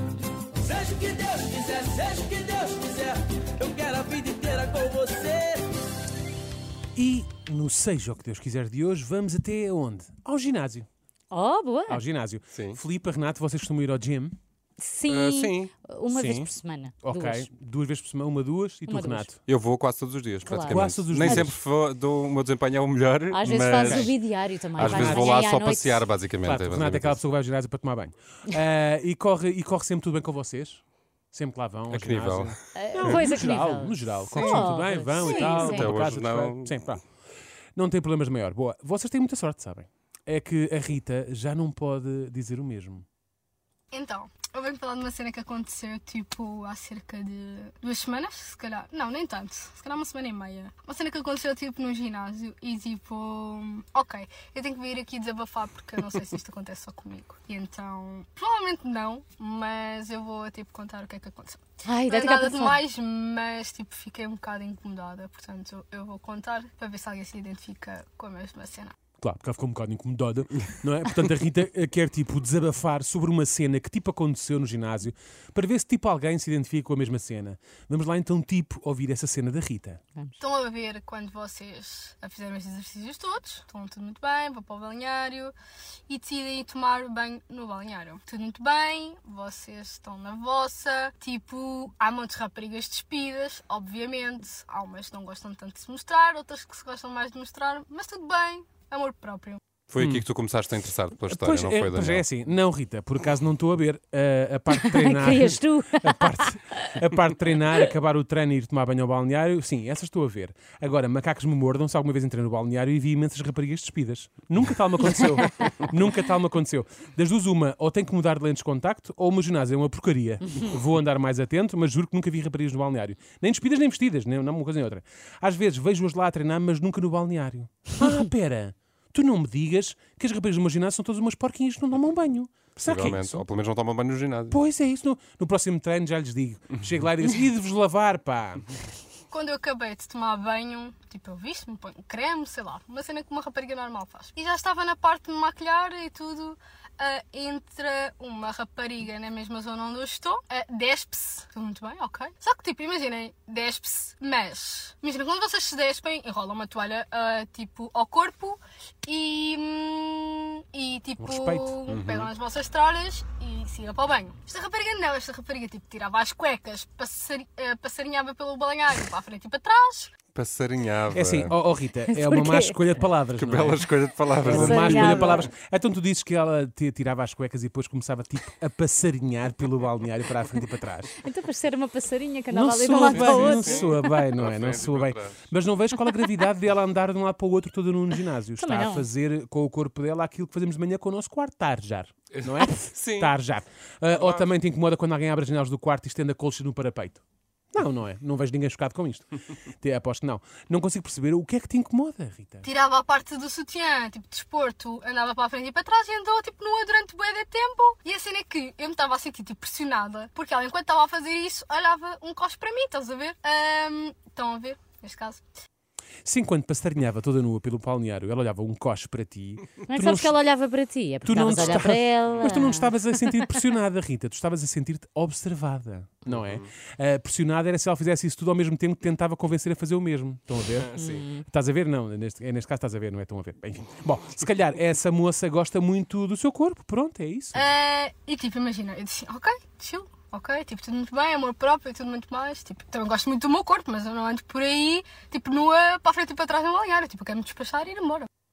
Seja o que Deus quiser, seja o que Deus quiser, eu quero a vida inteira com você. E no Seja o que Deus quiser de hoje, vamos até onde? Ao ginásio. Oh, boa! Ao ginásio. Sim. Filipe, Renato, vocês costumam ir ao gym? Sim, Ah, sim. uma vez Sim. por semana. Ok. duas. Duas. vezes por semana, uma, duas e Uma, tu, duas. Renato. eu vou quase todos os dias, Claro. praticamente. Quase todos os Nem dias. sempre vou- dou o meu desempenho é o melhor, Às vezes mas fazes o bidiário também. às vais vezes de vou lá só passear, basicamente. Claro, é Renato é aquela pessoa que vai ao ginásio para tomar banho. Ah, e, corre, e corre sempre tudo bem com vocês? Sempre que lá vão? ao A que nível? ginásio? Ah, Pois, no que geral, nível? no geral. Corre sempre tudo bem, vão Sim, e tal. Até hoje não. Sim, pá. Não tem problemas maior. Boa, vocês têm muita sorte, sabem? É que a Rita já não pode dizer o mesmo. Então, eu venho falar de uma cena que aconteceu tipo há cerca de duas semanas, se calhar. Não, nem tanto. Se calhar uma semana e meia. Uma cena que aconteceu tipo no ginásio e tipo. Ok, eu tenho que vir aqui desabafar porque eu não sei se isto acontece só comigo. E então. Provavelmente não, mas eu vou tipo contar o que é que aconteceu. Ai, Não é nada para de falar. mais, mas tipo fiquei um bocado incomodada. Portanto, eu vou contar para ver se alguém se identifica com a mesma cena. Claro, porque ela ficou um bocado incomodada, não é? Portanto, a Rita eh, quer, tipo, desabafar sobre uma cena que, tipo, aconteceu no ginásio, para ver se, tipo, alguém se identifica com a mesma cena. Vamos lá, então, tipo, ouvir essa cena da Rita. Estão a ver quando vocês fizeram estes exercícios todos, estão tudo muito bem, vão para o balneário e decidem tomar banho no balneário. Tudo muito bem, vocês estão na vossa, tipo, há muitas raparigas despidas, obviamente, há umas que não gostam tanto de se mostrar, outras que se gostam mais de mostrar, mas tudo bem, amor próprio. Foi aqui que tu começaste a interessar pela história, Pois, não é, foi, pois é Daniel? assim, não, Rita, por acaso não estou a ver eh, a parte de treinar. Querias tu? a parte, a parte de treinar, acabar o treino e ir tomar banho ao balneário, sim, essas estou a ver. Agora, macacos me mordam, se alguma vez entrei no balneário e vi imensas raparigas despidas. Nunca tal me aconteceu. Nunca tal me aconteceu. Das duas, uma, ou tenho que mudar de lentes de contacto, ou meu ginásio é uma porcaria. Vou andar mais atento, mas juro que nunca vi raparigas no balneário. Nem despidas, nem vestidas, nem uma coisa nem outra. Às vezes vejo-as lá a treinar, mas nunca no balneário. Ah, pera. Tu não me digas que as raparigas do meu ginásio são todas umas porquinhas que não tomam banho. Será que é isso? Ou pelo menos não tomam banho no ginásio. Pois é isso. No, no próximo treino já lhes digo. Chego lá e digo assim, e de vos lavar, pá. Quando eu acabei de tomar banho, tipo, eu visto-me, ponho creme, sei lá, uma cena que uma rapariga normal faz. E já estava na parte de me maquilhar e tudo. ah, entra uma rapariga na mesma zona onde eu estou, ah, despe-se, tudo muito bem, ok. Só que, tipo, imaginem, despe-se, mas. Imagina, quando vocês se despem, enrolam uma toalha, ah, tipo, ao corpo e. hum, e, tipo, pegam as vossas tralhas sigam para o banho. Esta rapariga não, esta rapariga, tipo, tirava as cuecas, passari- ah, passarinhava pelo balanhário para a frente e para trás. Passarinhava. É assim, ó ó, Rita, é uma má escolha de palavras. Que não é? bela escolha de palavras. É uma má escolha de palavras. Então tu dizes que ela te tirava as cuecas e depois começava tipo a passarinhar pelo balneário para a frente e para trás. Então, para ser uma passarinha que andava Não ali de um soa lado bem, para o não outro. soa bem, não é? Não soa bem. Mas não vejo qual a gravidade dela andar de um lado para o outro todo no ginásio. Está a não. fazer com o corpo dela aquilo que fazemos de manhã com o nosso quarto, arejar. Não é? Sim. Está a arejar. Ah, ou também te incomoda quando alguém abre as janelas do quarto e estende a colcha no parapeito. Não, não é. Não vejo ninguém chocado com isto. Te aposto que não. Não consigo perceber o que é que te incomoda, Rita. tirava a parte do sutiã, tipo, desporto, andava para a frente e para trás e andou, tipo, nua durante bué de tempo. E a cena é que eu me estava a sentir, tipo, pressionada, porque ela, enquanto estava a fazer isso, olhava um cospe para mim, estás a ver? Ahm, estão a ver, neste caso. Se enquanto passarinhava toda nua pelo balneário, ela olhava um coche para ti. Não é tu só porque ela olhava para ti, é porque tu não estavas a para ela. Mas tu não te estavas a sentir pressionada, Rita. Tu estavas a sentir-te observada, não é? Ah, pressionada era se ela fizesse isso tudo ao mesmo tempo que tentava convencer a fazer o mesmo. Estão a ver? Sim. Estás a ver? Não, neste, é neste caso estás a ver, não é? Estão a ver. Enfim. Bom, se calhar essa moça gosta muito do seu corpo. Pronto, é isso. Ah, e, tipo, imagina, eu disse, ok, chill. Ok, tipo, tudo muito bem, amor próprio e tudo muito mais. Tipo, também gosto muito do meu corpo, mas eu não ando por aí, tipo, nua para a frente e para trás no balneário. Tipo, eu quero me despachar e ir embora.